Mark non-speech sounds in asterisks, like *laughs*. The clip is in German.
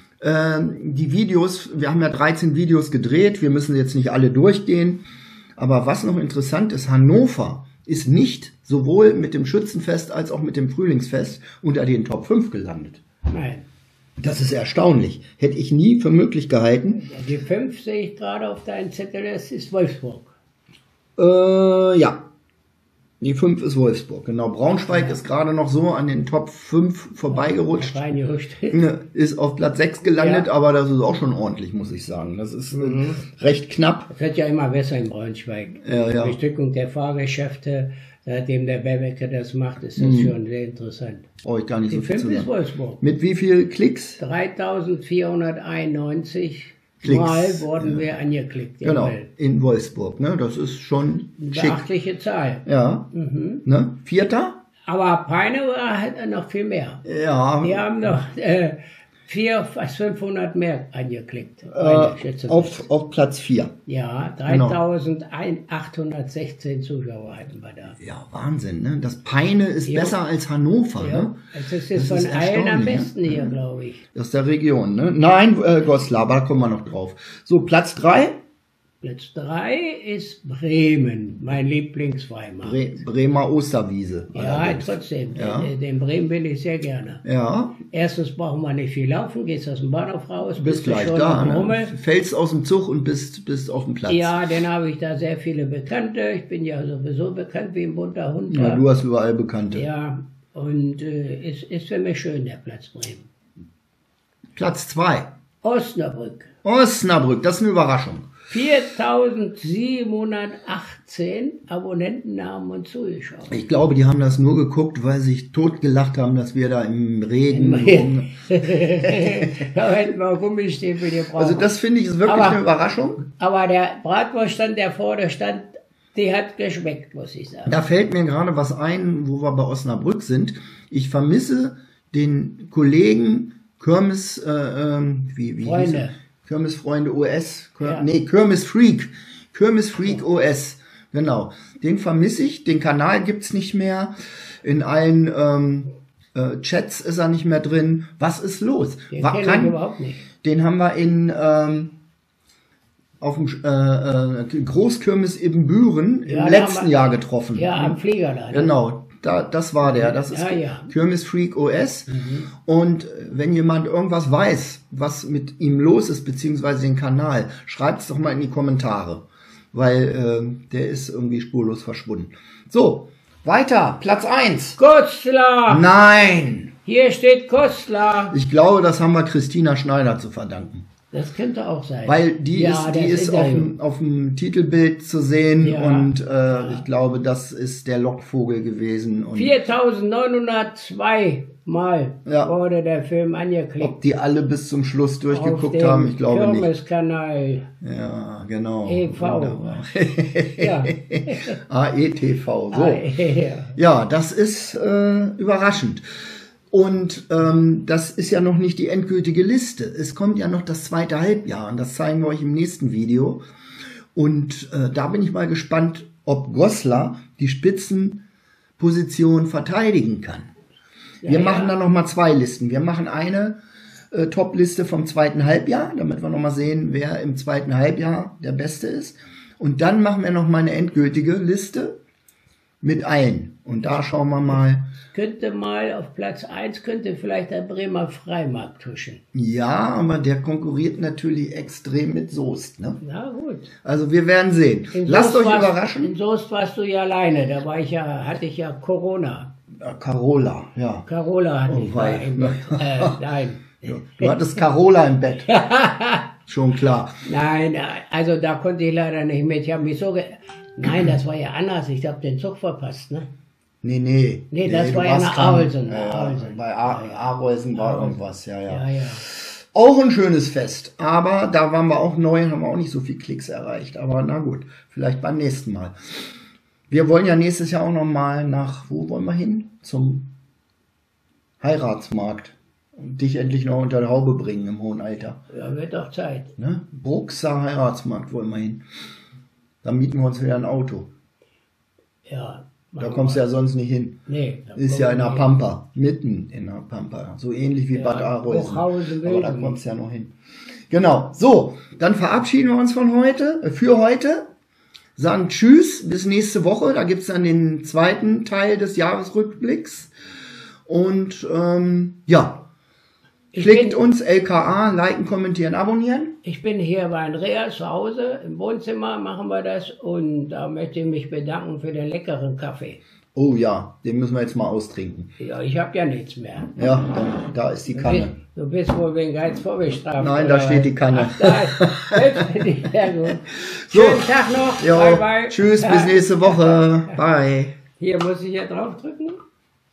ähm, die Videos. Wir haben ja 13 Videos gedreht, wir müssen jetzt nicht alle durchgehen. Aber was noch interessant ist, Hannover ist nicht sowohl mit dem Schützenfest als auch mit dem Frühlingsfest unter den Top 5 gelandet. Nein. Das ist erstaunlich. Hätte ich nie für möglich gehalten. Die 5 sehe ich gerade auf deinem Zettel, das ist Wolfsburg. Äh, ja. Die 5 ist Wolfsburg. Genau. Braunschweig ist gerade noch so an den Top 5 vorbeigerutscht. Reingerutscht. *laughs* Ne, Ist auf Platz 6 gelandet, Ja. aber das ist auch schon ordentlich, muss ich sagen. Das ist äh, recht knapp. Es wird ja immer besser in Braunschweig. Ja, ja. Die Bestückung der Fahrgeschäfte, seitdem der Berbecker das macht, ist das Mhm. schon sehr interessant. Brauche ich gar nicht Die so viel 5 zu ist. Wolfsburg. Mit wie viel Klicks? 3491 Klicks, Mal wurden wir angeklickt. in Genau. Welt. In Wolfsburg. Ne? Das ist schon Eine schick. beachtliche Zahl. Ja. Mhm. Ne? Vierter? Aber Peine war halt noch viel mehr. Ja. Die haben noch äh, vier, fast 500 mehr angeklickt. Äh, auf, auf Platz 4. Ja, Genau. 3816 Zuschauer hatten wir da. Ja, Wahnsinn, ne? Das Peine ist Ja. besser als Hannover, Ja, ne? das ist Das jetzt von ist allen am erstaunlich, besten ne? hier, glaube ich. Aus der Region, ne? Nein, äh, Goslar, da kommen wir noch drauf. So, Platz 3, Platz 3 ist Bremen, mein Lieblingsweimar. Bre Bremer Osterwiese. Ja, allerdings. trotzdem. Ja. Den, den Bremen will ich sehr gerne. Ja, Erstens brauchen wir nicht viel laufen, gehst aus dem Bahnhof raus, bist du gleich da, ne? Fällst aus dem Zug und bist, bist auf dem Platz. Ja, den habe ich da sehr viele Bekannte. Ich bin ja sowieso bekannt wie ein bunter Hund. Ja, du hast überall Bekannte. Ja, und äh, ist, ist für mich schön, der Platz Bremen. Platz 2, Osnabrück. Osnabrück, das ist eine Überraschung. 4718 Abonnentennamen und zugeschaut. Ich glaube, die haben das nur geguckt, weil sie sich totgelacht haben, dass wir da im Regen. *laughs* da hätten wir Gummistiefel gebraucht. Also das finde ich ist wirklich Aber- eine Überraschung. Aber der Bratwurststand, der vor der stand, die hat geschmeckt, muss ich sagen. Da fällt mir gerade was ein, wo wir bei Osnabrück sind. Ich vermisse den Kollegen Kirmes, äh, ähm, wie, wie Freunde. Kirmesfreunde OS. Kir Ja. Nee, Kirmes Freak. Kirmes Freak OS. Genau. Den vermisse ich. Den Kanal gibt's nicht mehr. In allen ähm, äh, Chats ist er nicht mehr drin. Was ist los? Den Wa- kenne ich kann- überhaupt nicht. Den haben wir in ähm, auf dem äh, äh, Großkirmes Ibbenbüren Ja, im letzten wir- Jahr getroffen. Ja, am Flieger da. ne? Genau, da, das war der. Das ist Ja, ja. Kirmes Freak OS. Und äh, wenn jemand irgendwas weiß, was mit ihm los ist, beziehungsweise den Kanal, schreibt es doch mal in die Kommentare. Weil äh, der ist irgendwie spurlos verschwunden. So, weiter. Platz 1. Kostler! Nein! Hier steht Kostler. Ich glaube, das haben wir Christina Schneider zu verdanken. Das könnte auch sein. Weil die Ja, ist, die ist auf, dem, auf dem Titelbild zu sehen Ja. und äh, ich glaube, das ist der Lockvogel gewesen. Und 4902 Mal Ja. wurde der Film angeklickt. ob die alle bis zum Schluss durchgeguckt haben, ich glaube nicht. Kirmeskanal. Ja, genau. EV. Ja. *laughs* *laughs* AETV, so. Ah, ja. Ja, das ist äh, überraschend. Und ähm, das ist ja noch nicht die endgültige Liste. Es kommt ja noch das zweite Halbjahr und das zeigen wir euch im nächsten Video. Und äh, da bin ich mal gespannt, ob Goslar die Spitzenposition verteidigen kann. Wir Ja, machen ja. dann noch mal zwei Listen. Wir machen eine äh, Top-Liste vom zweiten Halbjahr, damit wir noch mal sehen, wer im zweiten Halbjahr der Beste ist. Und dann machen wir noch mal eine endgültige Liste mit allen. Und da schauen wir mal. Könnte mal auf Platz 1 könnte vielleicht der Bremer Freimarkt tuschen. Ja, aber der konkurriert natürlich extrem mit Soest. Ne? Na gut. Also wir werden sehen. In Lasst Soest euch warst- überraschen. In Soest warst du ja alleine. Da war ich ja, hatte ich ja Corona. Carola, ja. Carola hatte Oh, ich wei. im Bett. *laughs* Äh, nein. Du hattest Carola im Bett. *laughs* Schon klar. Nein, also da konnte ich leider nicht mit. Ich habe mich so ge Nein, das war ja anders. Ich habe den Zug verpasst, ne? Nee, nee. Nee, das du war ja nach. Arolsen, Ja. Bei A Arolsen war irgendwas, ja, ja. Ja, ja. Auch ein schönes Fest. Aber da waren wir auch neu, haben wir auch nicht so viel Klicks erreicht. Aber na gut, vielleicht beim nächsten Mal. Wir wollen ja nächstes Jahr auch noch mal nach, wo wollen wir hin? Zum Heiratsmarkt. Und dich endlich noch unter die Haube bringen im hohen Alter. Ja, wird doch Zeit. Ne? Bruxer Heiratsmarkt wollen wir hin. Dann mieten wir uns wieder ein Auto. Ja. Da kommst du ja sonst nicht hin. Nee. Ist ja in der Pampa. Mitten in der Pampa. So ähnlich wie Ja, Bad Arolsen. Aber da kommst du ja noch hin. Genau. So, dann verabschieden wir uns von heute, äh, für heute. Sagen Tschüss, bis nächste Woche. Da gibt's dann den zweiten Teil des Jahresrückblicks. Und ähm, ja, Ich klickt bin- uns LKA, liken, kommentieren, abonnieren. Ich bin hier bei Andreas zu Hause, im Wohnzimmer machen wir das und da möchte ich mich bedanken für den leckeren Kaffee. Oh ja, den müssen wir jetzt mal austrinken. Ja, ich habe ja nichts mehr. Ja, dann, da ist die Du Kanne. bist, du bist wohl wegen Geiz vorbestraft. Nein, da steht die Kanne. Ach, *laughs* sehr gut. So. Schönen Tag noch. Jo, bye, bye. tschüss, Ja. bis nächste Woche. *laughs* Bye. Hier muss ich ja drauf drücken.